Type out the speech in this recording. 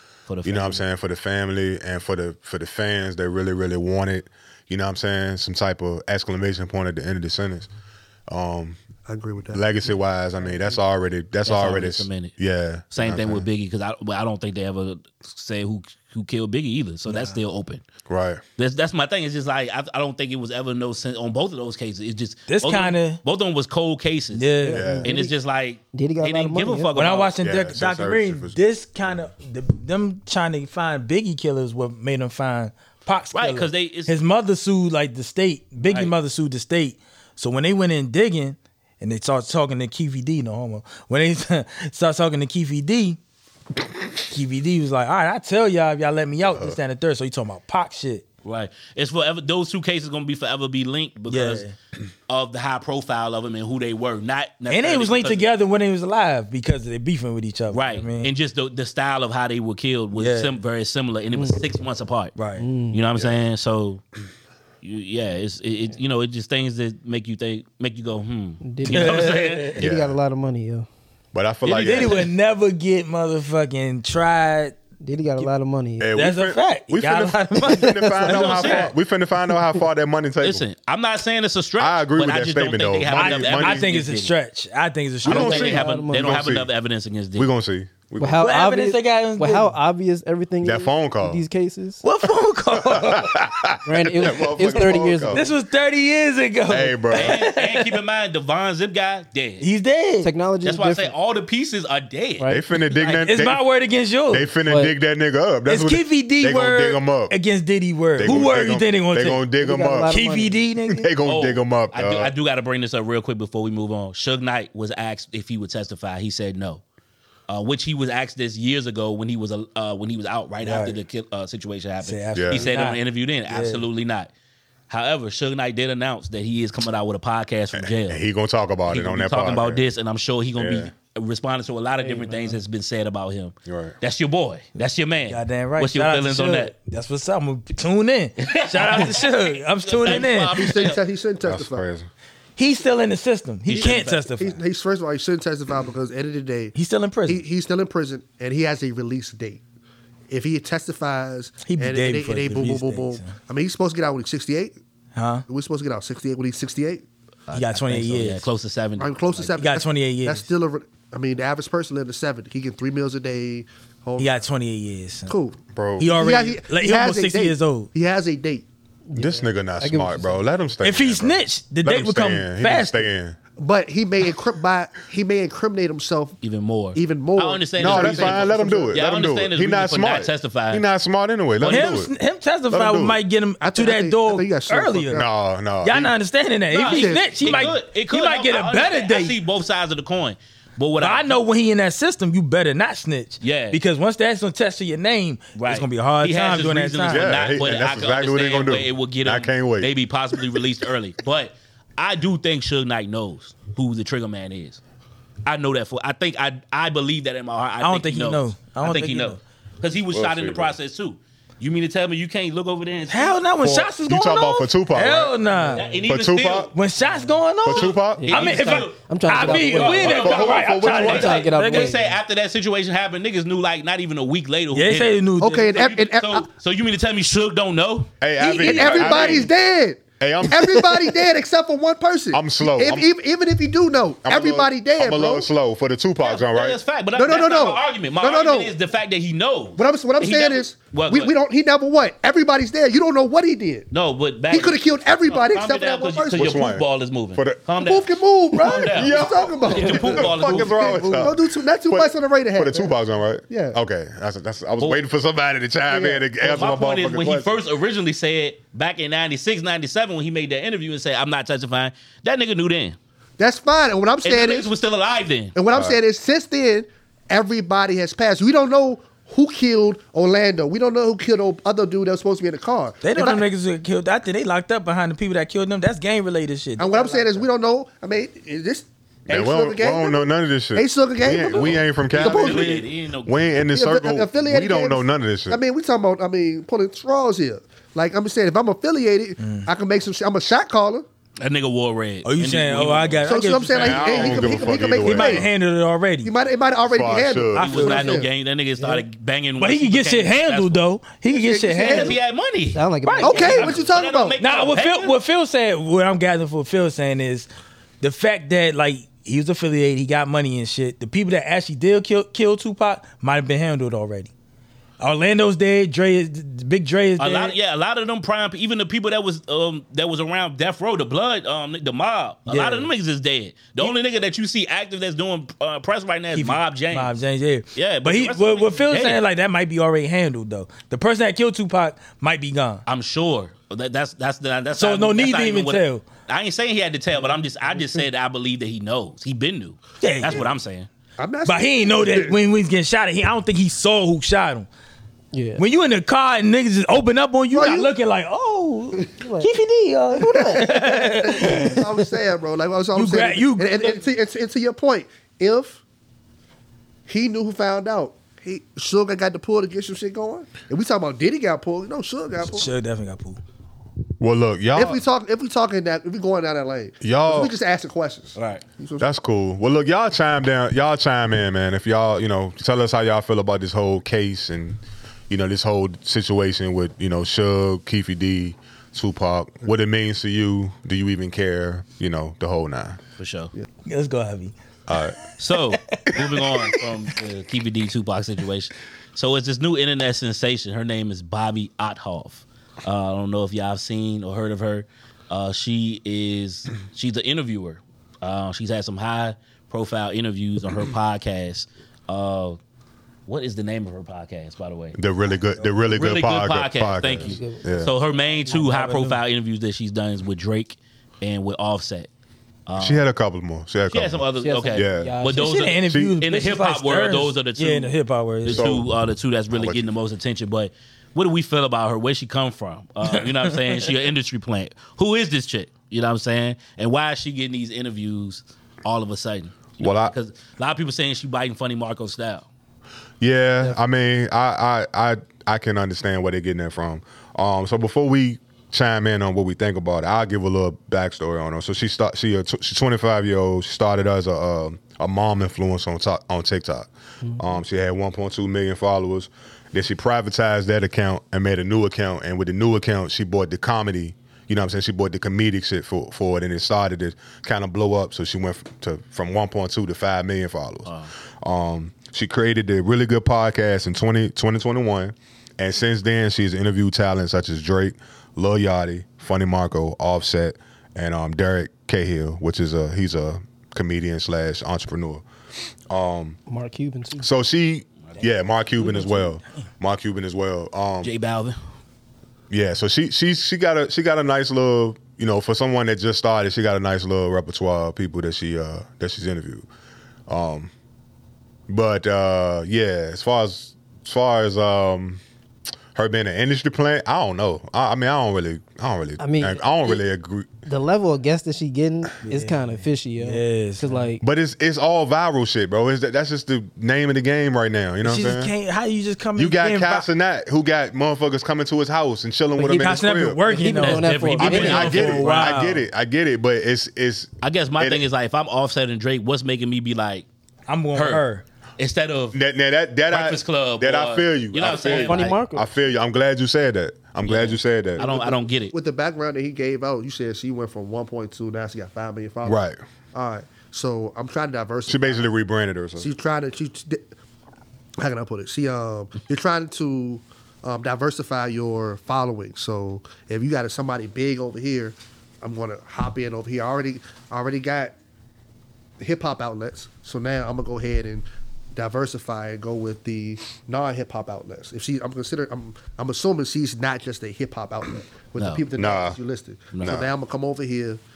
For the you know what I'm family. saying for the family and for the for the fans that really really want it. You know what I'm saying some type of exclamation point at the end of the sentence. I agree with that. Legacy wise, I mean, that's already that's, already already, cemented. Yeah, Same You know thing what with Biggie because I well, I don't think they ever said who who killed Biggie either, so that's still open. I'm saying? right. That's that's my thing. It's just like I, I don't think it was ever no sense on both of those cases. It's just This both of- kinda- both of them was cold cases. Yeah. and it's just like Diddy got they a lot didn't of give a money, yeah. fuck. When I about- watched the Yeah, doc- since documentary, Irish was- this kind of the, them trying to find Biggie killers what made them find Pac's Right, killer. 'cause they- it's- his mother sued like the state. Biggie Right. mother sued the state. So when they went in digging and they started talking to Keefy D, no homo. When they started talking to Keefy D, Keefy D was like, "All right, I tell y'all if y'all let me out, this Uh-huh. that, and the third. So he talking about Pac shit. Right. It's forever. Those two cases gonna be forever be linked because of the high profile of them and who they were. Not And they necessarily was linked because- together when they was alive because they beefing with each other. Right. I mean, and just the, the style of how they were killed was Yeah. sim- very similar, and it Mm. was six months apart. Right. Mm. You know what I'm saying? So. You, yeah, it's it, it. You know, it just things that make you think, make you go, hmm. Diddy, You know what I'm saying? Diddy Yeah. got a lot of money, yo. But I feel like Diddy Oh, yeah, would never get motherfucking tried. Diddy got a lot of money. Hey, we That's a fin- fact. We Got finna, a lot of money. we finna find what out how I'm saying. far we finna find out how far that money takes. Listen, I'm not saying it's a stretch. I agree but with I that just statement, don't think they though. have I, enough Money- evidence. money- I think it's a against stretch. I think it's a Diddy. I don't stretch. gonna think they see. have. We A, they don't gonna have see. enough evidence against we this. gonna see. We But gonna- how What evidence obvious? they got is but good. how obvious everything That is phone call. with These cases. What phone call? Granted, it That was, it was motherfucking thirty phone years call. ago. this was 30 years ago. hey, bro. and, and keep in mind, Devon Zip guy dead. He's dead. Technology That's is why I say different. all the pieces are dead. Right. they finna dig that. it's They, my word against yours. they finna But- dig that nigga up. That's it's what they- Keefy D they word Gonna dig him up. against Diddy word. They Who gonna word dig you him- think they gonna They take? gonna dig him got a up. lot of- Keefy D nigga. They gonna Oh, dig him up. I do, dawg. I do got to bring this up real quick before we move on. Suge Knight was asked if he would testify. He said no, uh, which he was asked this years ago when he was uh, uh, when he was out right, after the kill, uh, situation happened. Said He absolutely said not. on an interview then, absolutely not. However, Suge Knight did announce that he is coming out with a podcast from jail. And he gonna talk about He it gonna on be that talking podcast. about this, and I'm sure he gonna Yeah. be responding to a lot of different things that's been said about him. Right. That's your boy. That's your man. Goddamn right. What's your Shout out to feelings on Suge. that? That's what's up. I'm gonna tune in. Shout out to Suge. I'm tuning in. Bobby. He shouldn't, te- he shouldn't That's testify. crazy. He's still in the system. He, can't testify. He's, he's first of all, he shouldn't testify because at the end of the day, He's still in prison. he, he's still in prison and he has a release date. If he testifies, He be and, and, dead they- before and they the boom, boom, release boom, date, boom. son. I mean, he's supposed to get out when he's 68. huh? We're supposed to get out 68 when he's 68. He got 28 So, yeah, years. close to seventy. I'm close to he seven. got That's- 28 years. That's still a. re- I mean, the average person lived to seven. He get three meals a day. Whole, He got 28 years. son. cool. Bro, He He, already. got- like, he, has almost a 60 date. years old. He has a date. this nigga not I get what smart, you're bro. Let him stay. If he in, bro. snitched, the Let date him would stay come in. He can faster. stay in. But he may incrim- by he may incriminate himself even more. even more. I understand. No, his that's reason. fine. Let him do it. Yeah, I Let him do understand it. his He reason not for not smart. testifying. He not smart anyway. Let him, him, do it. him Let him do testifying it. might get him I to think- I that think- I door think you got shut the fuck earlier. up. No, no. Y'all not understanding that. Nah, if he shit. snitch, he it might could, it could. he might I- get I a better understand. I see date. both sides of the coin, but what But I know when he in that system, you better not snitch. Yeah. because once that's on test of your name, Right. it's gonna be a hard he time has his during that reasons time. for Yeah, not, he- but and that's I can exactly what they understand gonna where do. It will get him. I can't wait. Maybe possibly released early, but I do think Suge Knight knows who the Trigger Man is. I know that for. I think I I believe that in my heart. I, don't think he knows. know. I don't think, he knows know. because he was We'll shot in see, the bro. process too. You mean to tell me you can't look over there and see? Hell no, when For- shots is you going talking about off, for Tupac, Hell right? nah. And even For Tupac, still, When shots going on, for Tupac, I mean, if I, I'm trying to get I out mean, the way. we ain't For- for- right. for I'm which trying, one? I'm trying to get out the They they way. say after that situation happened, niggas knew like not even a week later. who Yeah, they did say it. they knew. Okay, this. and, ev- and, ev- So, so you mean to tell me Suge don't know? hey, I mean, and everybody's I mean, dead. Hey, I'm- Everybody dead except for one person. I'm slow. If, I'm- even, even if you do know, I'm a little- everybody dead, I'm a little bro. slow for the Tupac joint, That's right? fact. But No, I, no, that's no, not no. my argument. My No, no, no. argument is the fact that he knows. What I'm what I'm He saying never- is, What- we, what? we don't. He never what? Everybody's dead. You don't know what he did. No, but back He coulda killed everybody Calm except for down, that one 'cause- 'cause person. Your Which poop one? ball is moving. For the- Calm down. Move can move, bro. Calm down. What you talking about? Your poop ball What is the fuck moving. is wrong with y'all? Don't do too- not too For- much on the Raider hat, For the man. Tupac joint, right? Yeah. Okay, that's that's. I was Well- waiting for somebody to chime Yeah. in and answer My my, point is motherfucking when he question. first originally said back in 96, 97, when he made that interview and said, I'm not testifying, that nigga knew then. That's fine. And what I'm And the saying niggas is, was still alive then. and what I'm saying is, since then, everybody has passed. We don't know who killed Orlando. We don't know who killed the other dude that was supposed to be in the car. They If know I- them niggas who killed. After they locked up behind the people that killed them, that's gang related shit. And what I'm saying is, we don't know. I mean, is this Man, ain't we, don't, Sugar we Gang? don't know none of this shit. Ain't Sugar Gang? We ain't, we ain't from Cali. Supposed to We, be. He ain't no- we ain't in the Yeah, circle. affi- affiliated We don't know gangs- none of this shit. I mean, we talking about. I mean, pulling straws here. Like I'm saying, if I'm affiliated, Mm. I can make some. sh- I'm a shot caller. That nigga wore red. Oh, you And saying? then we- Oh, I got. So, I so get I'm you. saying, like, saying. I hey, he, don't can, he, give a can, he fuck can make. either He way. might have might. handled it already. He might. It might already be Fuck, handled. sure. He That's was what not I'm no gang. saying. That nigga started banging. But he can get shit handled though. He can get He can shit get Because handled. he had money. Sound like a Right. bitch. Okay, what you talking about? Now, what Phil, what Phil said, what I'm gathering from what Phil saying is the fact that like he was affiliated, he got money and shit. The people that actually did kill kill Tupac might have been handled already. Orlando's dead. Dre is big. Dre is A dead. lot, yeah, a lot of them prime, even the people that was um that was around Death Row, the Blood, um, the mob. A Yeah. lot of them niggas is dead. The only nigga that you see active that's doing uh, press right now is Keith- Mob James. Mob James, yeah. Yeah, but, but the he rest of what, the what niggas Phil's dead. saying like that might be already handled though. The person that killed Tupac might be gone. I'm sure that, that's that's the that's So not- no that's need not to even what- tell. I ain't saying he had to tell, but I'm just I just said I believe that he knows. He been knew. Yeah, that's yeah. what I'm saying. I'm not. But he ain't know that when, when he's getting shot at. He I don't think he saw who shot him. Yeah. When you in the car and niggas just open up on you, Bro, not you- looking like oh, Keefy D, uh, who that? That's all I'm saying, bro. Like that's all I'm You saying. gra- you- and, and, and, to, and, to, and to your point, if he knew who found out, he Sugar got the pull to get some shit going. And we talking about Diddy got pulled. No, Sugar got pulled. Sure, definitely got poo. well, look, y'all. If we talk, if we talking that, if we going down that lane, Y'all- we just asking questions. Right. That's cool. Well, look, y'all chime down, y'all chime in, man. If y'all, you know, tell us how y'all feel about this whole case and you know this whole situation with you know Suge, Keefy D, Tupac. What it means to you? Do you even care? You know, the whole nine. For sure. Let's go heavy. So moving on from the Keepy D Tupac situation. So it's this new internet sensation. Her name is Bobby Otthoff. Uh, I don't know if y'all have seen or heard of her. Uh, she is she's an interviewer. Uh, she's had some high profile interviews on her podcast. Uh, what is the name of her podcast, by the way? The really good, the really, really good, pod- podcast. Thank you. Yeah. So her main two high profile interviews that she's done is with Drake and with Offset. she had a couple more. She had a She couple. had some other She has okay, some- Yeah. But She those done are, interviews, in the bitches hip-hop world, Stern. those are the two- Yeah, in the hip hop world. the So, two are the two that's really I'll let getting you- the most attention. But what do we feel about her? Where she come from? Uh, you know what I'm saying? She an industry plant. Who is this chick? You know what I'm saying? And why is she getting these interviews all of a sudden? You Well, I- because a lot of people saying she biting funny Marco style. Yeah, I mean, I, I I I can understand where they're getting that from. Um, so before we chime in on what we think about it, I'll give a little backstory on her. So she start she a tw- she's 25 year old. She started as a um a mom influence on top, on TikTok. Um, she had 1.2 million followers. Then she privatized that account and made a new account. And with the new account, she bought the comedy. You know what I'm saying? She bought the comedic shit for, for it, and it started to kind of blow up. So she went f- to from 1.2 to 5 million followers. Um, she created the really good podcast in 20, 2021, and since then she's interviewed talent such as Drake, Lil Yachty, Funny Marco, Offset, and um, Derek Cahill, which is a he's a comedian slash entrepreneur. Mark Cuban too. So she, yeah, Mark Cuban as well. Mark Cuban as well. Um, J Balvin. yeah, so she she she got a she got a nice little you know for someone that just started she got a nice little repertoire of people that she uh that she's interviewed. Um, but uh yeah, as far as as far as um her being an industry plant, I don't know. I, I mean, I don't really, I don't really, I mean, I don't it- really agree. The level of guests that she getting is kind of fishy, yo. Yes, Cause like But it's it's all viral shit, bro. It's, that's just the name of the game right now. You know what she I'm just saying? can't. How you just come? You in got getting vi- Casanat, who got motherfuckers coming to his house and chilling with he him in his Casanat been crib. working he been on doing that That's for. a different. I He minute. been mean, I doing get for a it. while. I get it. I get it. But it's it's I guess my It- thing is like if I'm offset and Drake, what's making me be like I'm going her, with her. instead of that now that that Breakfast I, Club That or- I feel you. you know what I I'm feel saying? you. Funny like, Marco. I feel you. I'm glad you said that. I'm glad you said that. I don't I don't get it. With the background that he gave out, you said she went from 1.2, now she got 5 million followers. Right. All right. So I'm trying to diversify. She basically rebranded herself. She's trying to. She, how can I put it? She um, you're trying to um, diversify your following. So if you got somebody big over here, I'm gonna hop in over here. I already I already got hip hop outlets. So now I'm gonna go ahead and diversify and go with the non hip hop outlets. If she, I'm considering, I'm I'm assuming she's not just a hip hop outlet with No. the people that Nah. you listed. So Nah. now I'm gonna come over here.